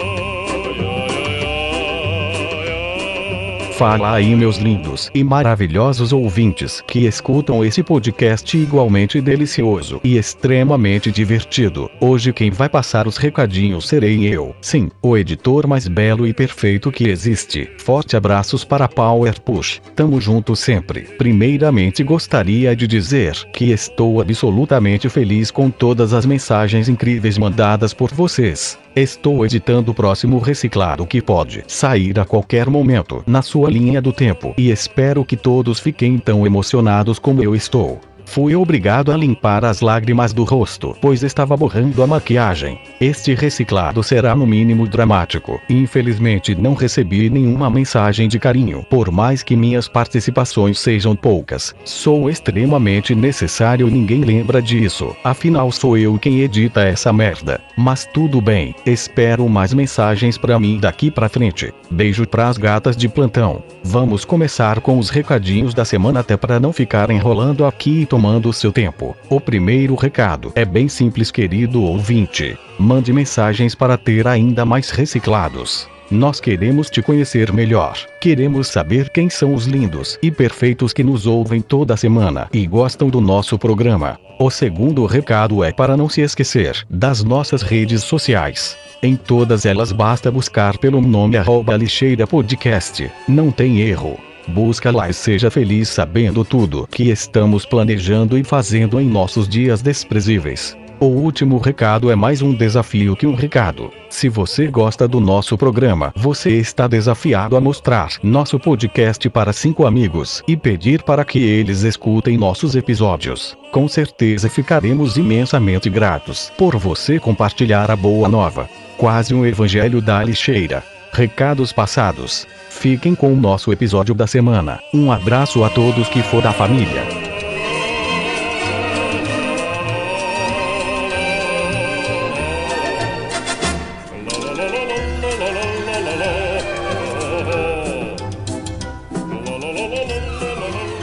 yeah, yeah, yeah. Fala aí, meus lindos e maravilhosos ouvintes que escutam esse podcast igualmente delicioso e extremamente divertido. Hoje, quem vai passar os recadinhos serei eu, sim, o editor mais belo e perfeito que existe. Forte abraços para Power Push, tamo junto sempre. Primeiramente, gostaria de dizer que estou absolutamente feliz com todas as mensagens incríveis mandadas por vocês. Estou editando o próximo reciclado que pode sair a qualquer momento na sua linha do tempo e espero que todos fiquem tão emocionados como eu estou. Fui obrigado a limpar as lágrimas do rosto, pois estava borrando a maquiagem. Este reciclado será no mínimo dramático. Infelizmente não recebi nenhuma mensagem de carinho, por mais que minhas participações sejam poucas. Sou extremamente necessário e ninguém lembra disso. Afinal sou eu quem edita essa merda. Mas tudo bem, espero mais mensagens pra mim daqui pra frente. Beijo pras gatas de plantão. Vamos começar com os recadinhos da semana até pra não ficar enrolando aqui e tomando o seu tempo. O primeiro recado é bem simples, querido ouvinte. Mande mensagens para ter ainda mais reciclados. Nós queremos te conhecer melhor. Queremos saber quem são os lindos e perfeitos que nos ouvem toda semana e gostam do nosso programa. O segundo recado é para não se esquecer das nossas redes sociais. Em todas elas basta buscar pelo nome arroba lixeira podcast. Não tem erro. Busca lá e seja feliz sabendo tudo que estamos planejando e fazendo em nossos dias desprezíveis. O último recado é mais um desafio que um recado. Se você gosta do nosso programa, você está desafiado a mostrar nosso podcast para cinco amigos e pedir para que eles escutem nossos episódios. Com certeza ficaremos imensamente gratos por você compartilhar a boa nova. Quase um evangelho da lixeira. Recados passados. Fiquem com o nosso episódio da semana. Um abraço a todos que for da família.